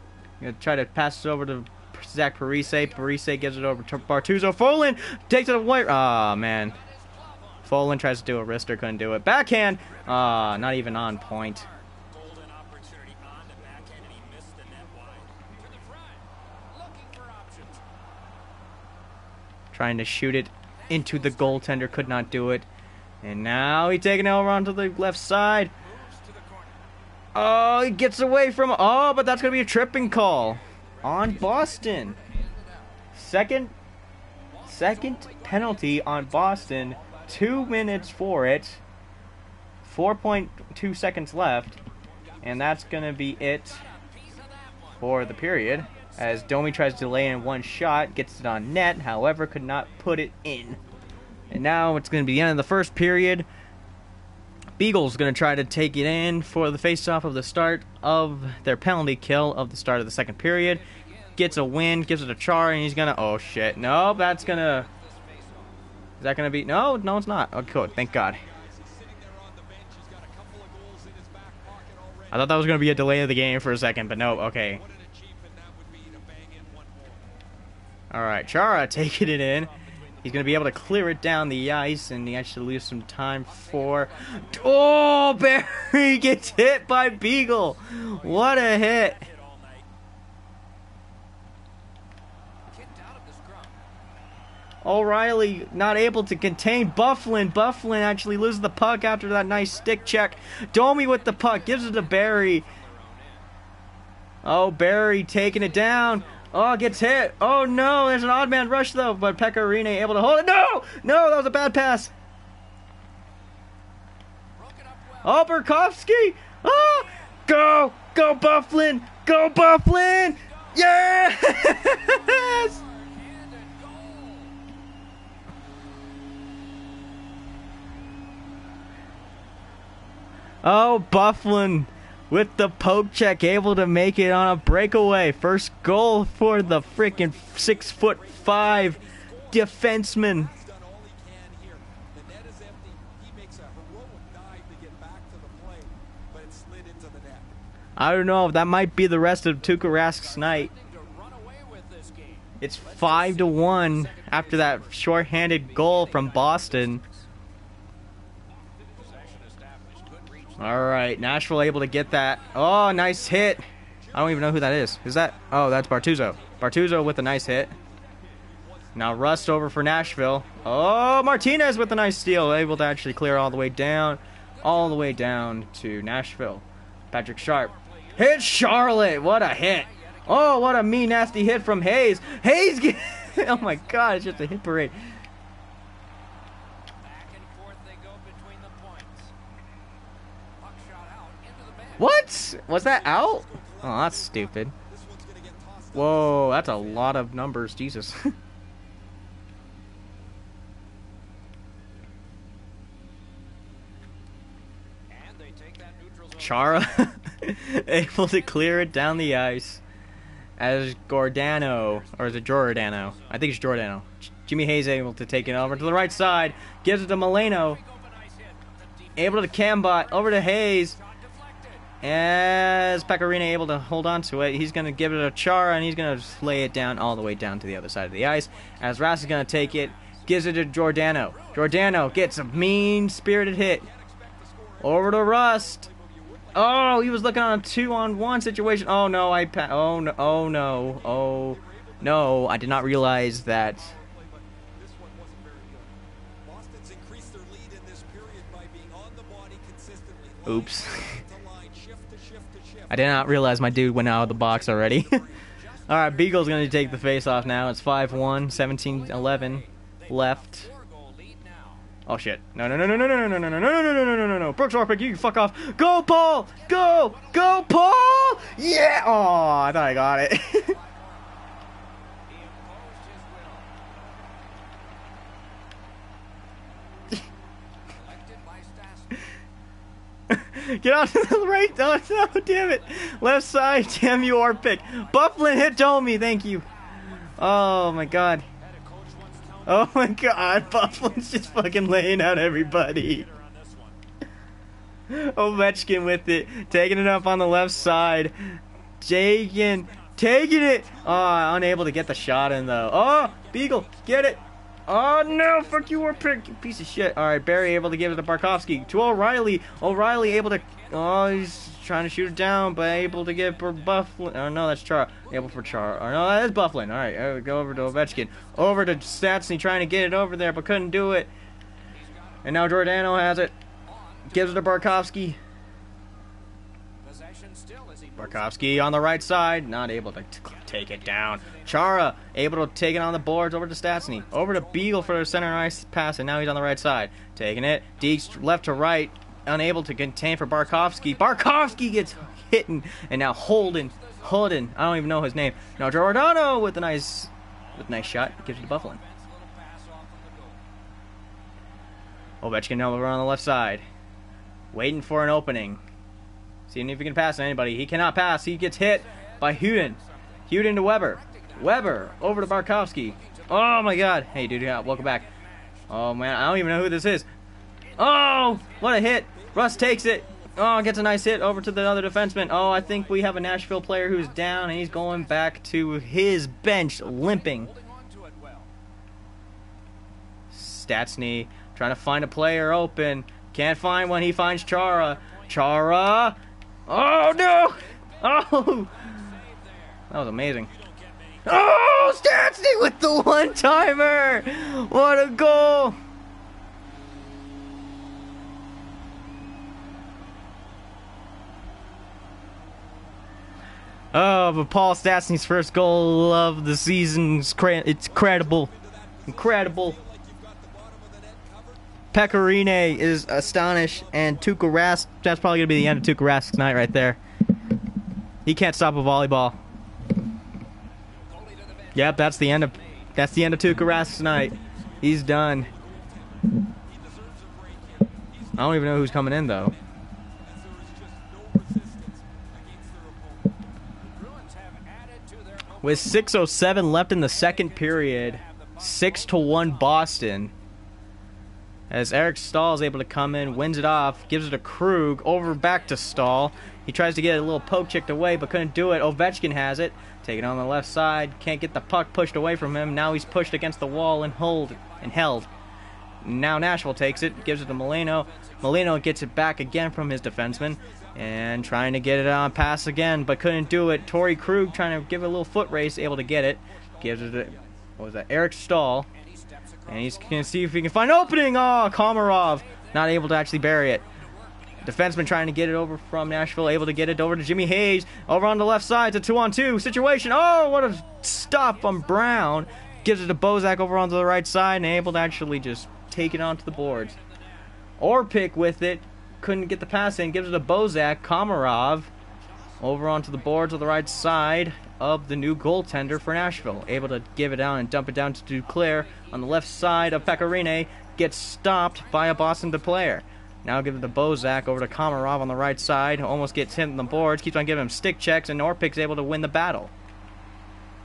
Gonna try to pass it over to Zach Parise. Parise gives it over to Bartuzo. Folin takes it away. Ah man. Folin tries to do a wrister, couldn't do it. Backhand. Ah, not even on point. Trying to shoot it into the goaltender, could not do it. And now he's taking it over onto the left side. Oh, he gets away from. Oh, but that's going to be a tripping call on Boston. Second, second penalty on Boston. Two minutes for it. 4.2 seconds left. And that's going to be it for the period. As Domi tries to lay in one shot, gets it on net, however, could not put it in. And now it's going to be the end of the first period. Beagle's going to try to take it in for the face-off of the start of their penalty kill of the start of the second period. Gets a win, gives it a char, and he's going to... Oh, shit. No, that's going to... Is that going to be... No, no, it's not. Oh, good. Thank God. I thought that was going to be a delay of the game for a second, but no. Okay. What an achievement that would be to bang in one more. All right, Chara taking it in. He's going to be able to clear it down the ice, and he actually leaves some time for. Oh, Barry gets hit by Beagle. What a hit! O'Reilly not able to contain Byfuglien. Byfuglien actually loses the puck after that nice stick check. Domi with the puck gives it to Barry. Oh, Barry taking it down. Oh, gets hit. Oh no, there's an odd man rush though, but Pekka Rinne able to hold it. No, no, that was a bad pass. Well. Oh! Oh, go, go, Byfuglien, go, Byfuglien! Yes! Oh, Byfuglien with the poke check, able to make it on a breakaway. First goal for the freaking six foot five defenseman. I don't know. That might be the rest of Tuukka Rask's night. It's five to one after that shorthanded goal from Boston. All right, Nashville able to get that. Oh, nice hit. I don't even know who that is. Is that? Oh, that's Bartuzo. Bartuzo with a nice hit. Now Rust over for Nashville. Oh, Martinez with a nice steal, able to actually clear all the way down, all the way down to Nashville. Patrick Sharp hit Charlotte. What a hit! Oh, what a mean, nasty hit from Hayes. Hayes, get, oh my God, it's just a hit parade. Back and forth they go between the points. Puck shot out into the bench. What? Was that out? Oh, that's stupid. Whoa, that's a lot of numbers, Jesus. Chara able to clear it down the ice as Gordano, or is it Giordano? I think it's Giordano. Jimmy Hayes able to take it over to the right side, gives it to deep able to Cambot, over to Hayes. As Pekka Rinne able to hold on to it. He's going to give it a Chara, and he's going to lay it down all the way down to the other side of the ice. As Rass is going to take it, gives it to Giordano. Giordano gets a mean-spirited hit. Over to Rust. Oh, he was looking on a two-on-one situation. Oh no, I pa- oh no, oh no, oh no, I did not realize that. Oops. I did not realize my dude went out of the box already. All right, Beagle's going to take the face-off now. It's 5-1, 17-11 left. Oh shit! No no no no no no no no no no no no no no no no no! Brooks Orpik, you can fuck off! Go Paul! Go! Go Paul! Yeah! Oh, I thought I got it. He imposed his will. Collected by Stastny. Get on to the right! Oh no! Damn it! Left side! Damn you, Orpik! Byfuglien hit Domi. Thank you. Oh my god. Oh my god. Byfuglien's just fucking laying out everybody. Ovechkin with it, taking it up on the left side. Jagan taking it. Oh, unable to get the shot in though. Oh, Beagle, get it. Oh no, fuck you, Warpick, you piece of shit. All right, Barry able to give it to Burakovsky. To O'Reilly. O'Reilly able to. Oh, he's trying to shoot it down, but able to get for Byfuglien. Oh no, that's Char. Able for Char. Oh no, that is Byfuglien. All right, uh, go over to Ovechkin. Over to Statsny, trying to get it over there, but couldn't do it. And now Giordano has it. Gives it to Burakovsky. Burakovsky on the right side, not able to take it down. Chara able to take it on the boards over to Statsny. Over to Beagle for the center ice pass, and now he's on the right side. Taking it. Deeks left to right, unable to contain for Burakovsky. Burakovsky gets hit, and, now Holden. Holden, I don't even know his name. Now Giordano with a nice with a nice shot. Gives it to Byfuglien. Ovechkin now over on the left side. Waiting for an opening. Seeing if he can pass anybody. He cannot pass. He gets hit by Huden. Huden to Weber. Weber over to Burakovsky. Oh my god. Hey dude, yeah, welcome back. Oh man, I don't even know who this is. Oh, what a hit. Russ takes it. Oh, gets a nice hit over to the other defenseman. Oh, I think we have a Nashville player who's down and he's going back to his bench limping. Statsny trying to find a player open. Can't find one. He finds Chara. Chara. Oh no! Oh, that was amazing. Oh, Statsny with the one timer! What a goal! Oh, but Paul Stastny's first goal of the season is cra- it's incredible. Incredible. Pekka Rinne is astonished, and Tuukka Rask. That's probably gonna be the end of Tuukka Rask's night right there. He can't stop a volleyball. Yep, that's the end of that's the end of Tuukka Rask's night. He's done. I don't even know who's coming in though. With 6:07 left in the second period, six to one Boston. As Eric Staal is able to come in, wins it off, gives it to Krug, over back to Staal. He tries to get a little poke checked away, but couldn't do it. Ovechkin has it, taken on the left side, can't get the puck pushed away from him. Now he's pushed against the wall and hold and held. Now Nashville takes it, gives it to Molino. Molino gets it back again from his defenseman. And trying to get it on pass again, but couldn't do it. Torey Krug trying to give it a little foot race, able to get it. Gives it to, what was that, Eric Staal. And he's to see if he can find an opening. Oh, Komarov not able to actually bury it. Defenseman trying to get it over from Nashville, able to get it over to Jimmy Hayes. Over on the left side, it's a two on two situation. Oh, what a stop from Brown. Gives it to Bozak over onto the right side and able to actually just take it onto the boards. Orpik with it. Couldn't get the pass in. Gives it to Bozak. Komarov over onto the boards on the right side of the new goaltender for Nashville. Able to give it down and dump it down to Duclair on the left side of Pekka Rinne. Gets stopped by a Boston player. Now give it to Bozak over to Komarov on the right side. Almost gets hit on the boards. Keeps on giving him stick checks, and Orpik's able to win the battle.